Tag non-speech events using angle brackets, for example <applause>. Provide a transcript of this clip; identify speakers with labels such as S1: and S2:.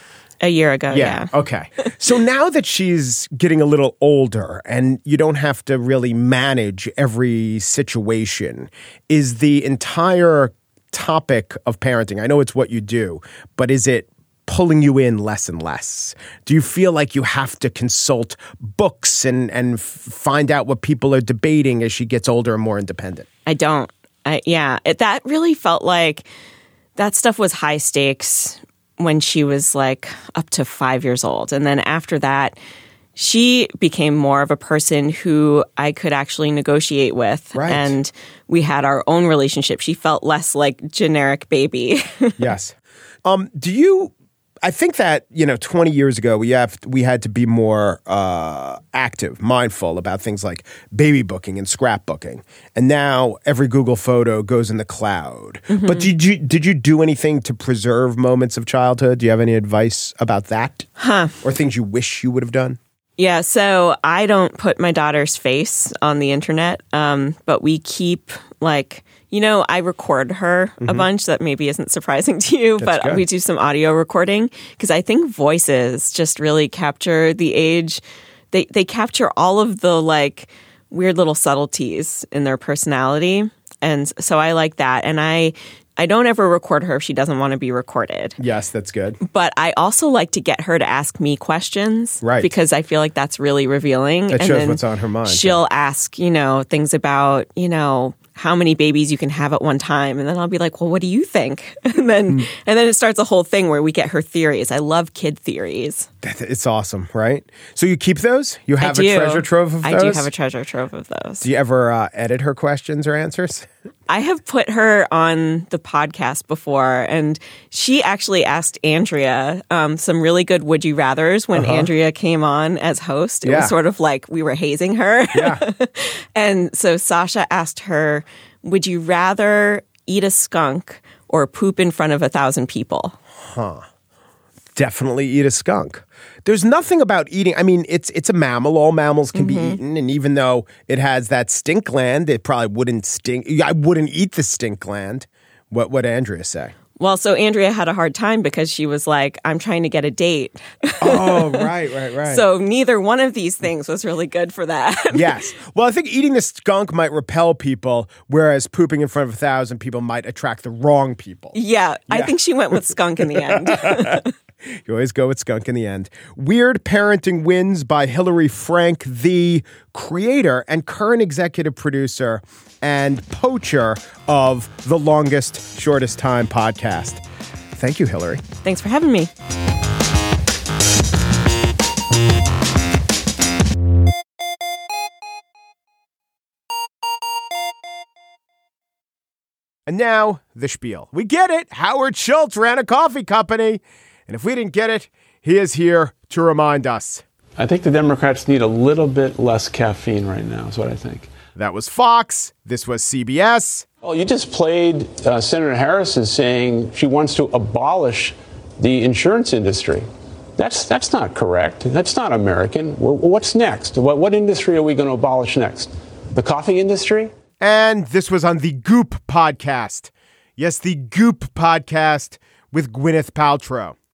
S1: A year ago, yeah.
S2: Okay. <laughs> so now that she's getting a little older and you don't have to really manage every situation, is the entire topic of parenting, I know it's what you do, but is it pulling you in less and less? Do you feel like you have to consult books and, and find out what people are debating as she gets older and more independent?
S1: I don't. I, yeah, it, that really felt like that stuff was high stakes when she was like up to five years old. And then after that, she became more of a person who I could actually negotiate with.
S2: Right.
S1: And we had our own relationship. She felt less like generic baby. <laughs>
S2: yes. Um, do you? I think that you know, twenty years ago, we have we had to be more uh, active, mindful about things like baby booking and scrapbooking, and now every Google photo goes in the cloud. But did you did you do anything to preserve moments of childhood? Do you have any advice about that? Huh? Or things you wish you would have done?
S1: Yeah, so I don't put my daughter's face on the internet, um, but we keep like you know I record her a mm-hmm. bunch. That maybe isn't surprising to you, but uh,
S2: good.
S1: we do some audio recording because I think voices just really capture the age. They they capture all of the like weird little subtleties in their personality, and so I like that. And I I don't ever record her if she doesn't want to be recorded
S2: Yes, that's good.
S1: but I also like to get her to ask me questions,
S2: Right.
S1: Because I feel like that's really revealing.
S2: That
S1: and
S2: shows
S1: then
S2: what's on her mind,
S1: She'll ask, you know, things about, you know, how many babies you can have at one time, and then I'll be like, "Well, what do you think?" <laughs> And then,
S2: Hmm.
S1: and then it starts a whole thing where we get her theories. I love kid theories.
S2: That- It's awesome, right? So you keep those? You have
S1: I
S2: a treasure trove of
S1: I
S2: those?
S1: do have a treasure trove of those.
S2: Do you ever uh, edit her questions or answers? <laughs>
S1: I have put her on the podcast before, and she actually asked Andrea um, some really good would you rather's when Andrea came on as host. It
S2: Uh-huh. Yeah.
S1: was sort of like we were hazing her.
S2: Yeah. <laughs>
S1: and so Sasha asked her, Would you rather eat a skunk or poop in front of a thousand people?
S2: Definitely eat a skunk. There's nothing about eating. I mean, it's it's a mammal. All mammals can
S1: Mm-hmm.
S2: be eaten, and even though it has that stink gland, it probably wouldn't stink. I wouldn't eat the stink gland. What would Andrea say?
S1: Well, so Andrea had a hard time because she was like, I'm trying to get a date.
S2: Oh, <laughs> right, right, right.
S1: so neither one of these things was really good for that. <laughs>
S2: yes. Well, I think eating the skunk might repel people, whereas pooping in front of a thousand people might attract the wrong people.
S1: Yeah, I think she went with skunk in the end. <laughs>
S2: You always go with skunk in the end. Weird Parenting Wins by Hillary Frank, the creator and current executive producer and poacher of the longest, shortest time podcast. Thank you, Hillary.
S1: Thanks for having me.
S2: And now, the spiel. We get it. Howard Schultz ran a coffee company. And if we didn't get it, he is here to remind us.
S3: I think the Democrats need a little bit less caffeine right now, is what I think.
S2: That was Fox. This was CBS.
S3: Well, you just played uh, Senator Harrison saying she wants to abolish the insurance industry. That's, that's not correct. That's not American. What's next? What, what industry are we going to abolish next? The coffee industry?
S2: And this was on the Goop podcast. Yes, the Goop podcast with Gwyneth Paltrow